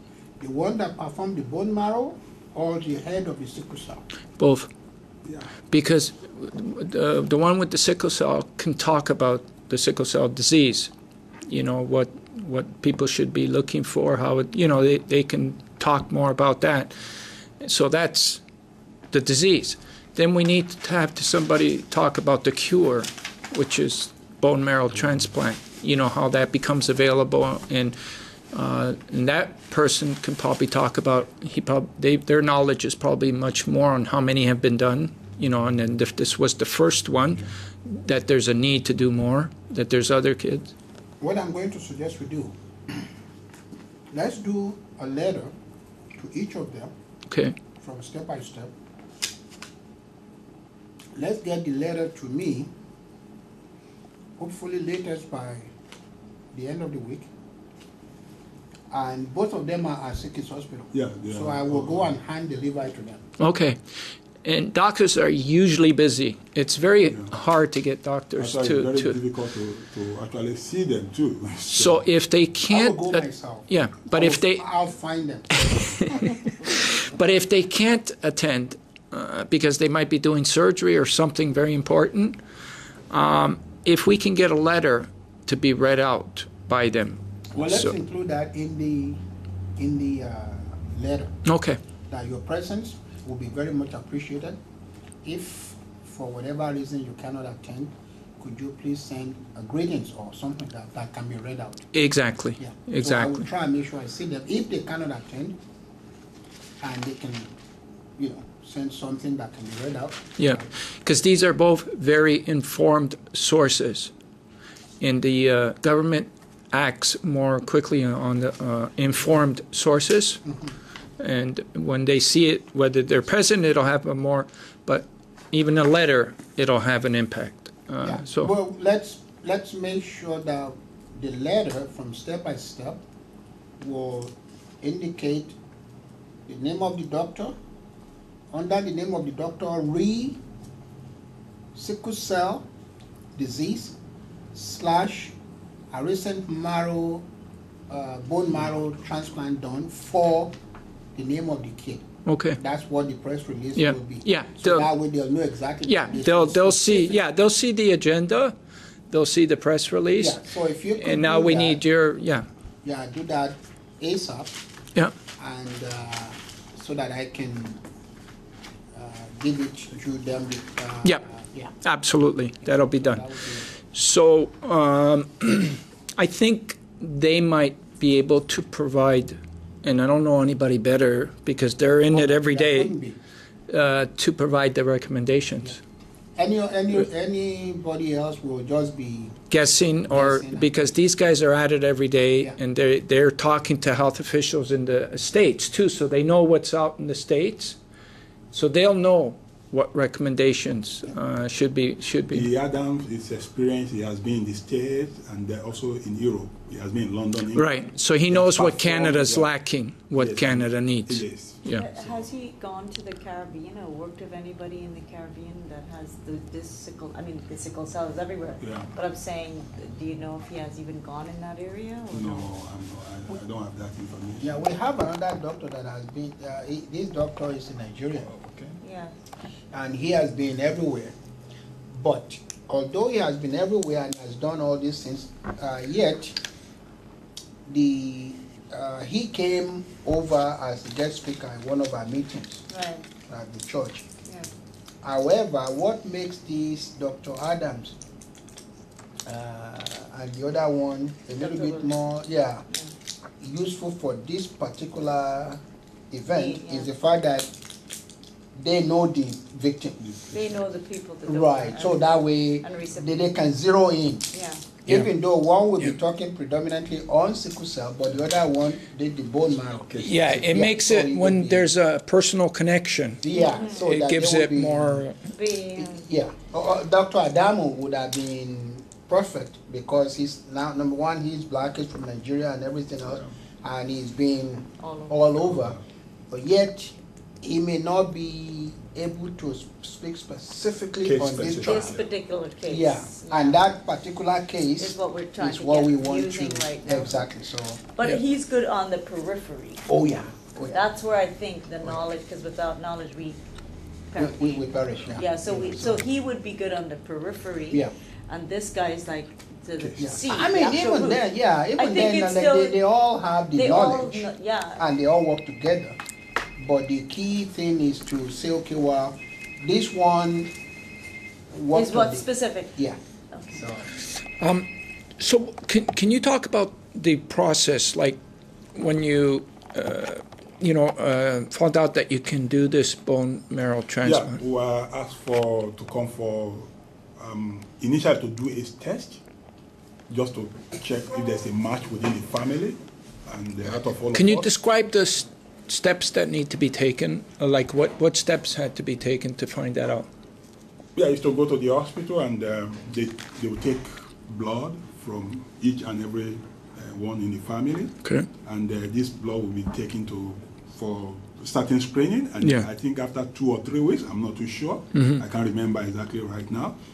The one that performed the bone marrow or the head of the sickle cell? Both. Yeah. Because the, the one with the sickle cell can talk about the sickle cell disease. You know, what, what people should be looking for, how it, you know, they, they can talk more about that. So that's the disease. Then we need to have somebody talk about the cure, which is bone marrow transplant. You know, how that becomes available and uh, and that person can probably talk about he prob- they, their knowledge is probably much more on how many have been done you know and then if this was the first one that there's a need to do more that there's other kids. What I'm going to suggest we do, let's do a letter to each of them. Okay. From step by step. Let's get the letter to me, hopefully latest by the end of the week. And both of them are at SickKids Hospital. Yeah, they So. I will go and hand deliver it to them. okay and doctors are usually busy it's very Yeah. hard to get doctors to, it's very to difficult to, to actually see them too. so if they can't will go uh, myself. yeah but I'll- if they I'll find them. But if they can't attend uh, because they might be doing surgery or something very important, um, if we can get a letter to be read out by them. Well, let's So- include that in the, in the, uh, letter. Okay. that your presence will be very much appreciated. If, for whatever reason, you cannot attend, could you please send a greetings or something that, that can be read out? Exactly. Yeah. Exactly. So I will try and make sure I see them. If they cannot attend, and they can, you know, send something that can be read out. Yeah. Because these are both very informed sources. And the uh, government acts more quickly on the uh, informed sources. And when they see it, whether they're present, it'll have a more, but even a letter, it'll have an impact. Uh, Yeah. So. Well, let's, let's make sure that the letter from step by step will indicate the name of the doctor, under the name of the doctor, re sickle cell disease slash a recent marrow, uh, bone marrow transplant done for the name of the kid. Okay. That's what the press release Yeah, will be. yeah, So that way they'll know exactly. Yeah, they'll they'll see. Yeah, they'll see the agenda. They'll see the press release. Yeah, so if you And now we that- need your yeah Yeah, do that ASAP yeah and uh, so that I can uh, give it to them. with, uh, Yeah. Yeah. absolutely that'll be done. That So um, I think they might be able to provide, and I don't know anybody better because they're in it every day uh, to provide the recommendations. Any, any, anybody else will just be, Guessing or Guessing. because these guys are at it every day Yeah. and they're they're talking to health officials in the states too, so they know what's out in the states, so they'll know what recommendations uh, should be should be. The Adams is experienced. He has been in the States and also in Europe. He has been in London. England. Right. So he knows what performed, Canada's yeah. lacking, what Yes. Canada needs. Yes. Yeah. Has he gone to the Caribbean or worked with anybody in the Caribbean that has the, this sickle, I mean, the sickle cell is everywhere. Yeah. But I'm saying, do you know if he has even gone in that area or No, no? I'm not, I, I don't have that information. yeah, we have another doctor that has been, uh, he- this doctor is a Nigerian. Okay. Yeah, and he has been everywhere. But although he has been everywhere and has done all these things, uh, yet the uh, he came over as a guest speaker in one of our meetings right, at the church. yeah. However, what makes this Dr. Adams uh, and the other one a little Dr. bit more, yeah, yeah. useful for this particular event Yeah. is the fact that they know the victim. They know the people that. Right, so that way and they, they can zero in. Yeah, Yeah. Even though one will be talking predominantly on sickle cell, but the other one did the bone marrow. case. Yeah, it makes so it will when there's a personal connection. Yeah, so It that gives it be- more. be, Yeah, Uh, uh, Dr. Adamu would have been perfect because he's now, number one, he's black, he's from Nigeria and everything else, and he's been all over. all over. But yet, he may not be able to speak specifically Case on this specific. trial. This particular case. Yeah, and that particular case Is what we're trying is to what get we want using to, right now. exactly, so, But Yeah. he's good on the periphery. oh, yeah, oh, yeah. That's where I think the knowledge, because without knowledge, we perish. We, we we perish, yeah. Yeah, so we, so he would be good on the periphery. Yeah. And this guy is like to the Yeah. C, I the mean, actual even root. then, yeah, even think then, it's like, still- they, they all have the They all, knowledge. kn- yeah, and they all work together. But the key thing is to say, okay, well, this one works. is what specific? Yeah, Okay. so, Um, so can, can you talk about the process, like when you, uh, you know, uh, found out that you can do this bone marrow Yeah, transplant? we were asked for to come for um, initially to do a test, just to check if there's a match within the family, and uh, out of all Can of you us, describe the s- steps that need to be taken? Uh, Like what, what steps had to be taken to find that out? Yeah, is to go to the hospital and um, they they will take blood from each and every uh, one in the family, Okay. and uh, this blood will be taken to for starting screening. And Yeah. I think after two or three weeks, I'm not too sure. I can't remember exactly right now.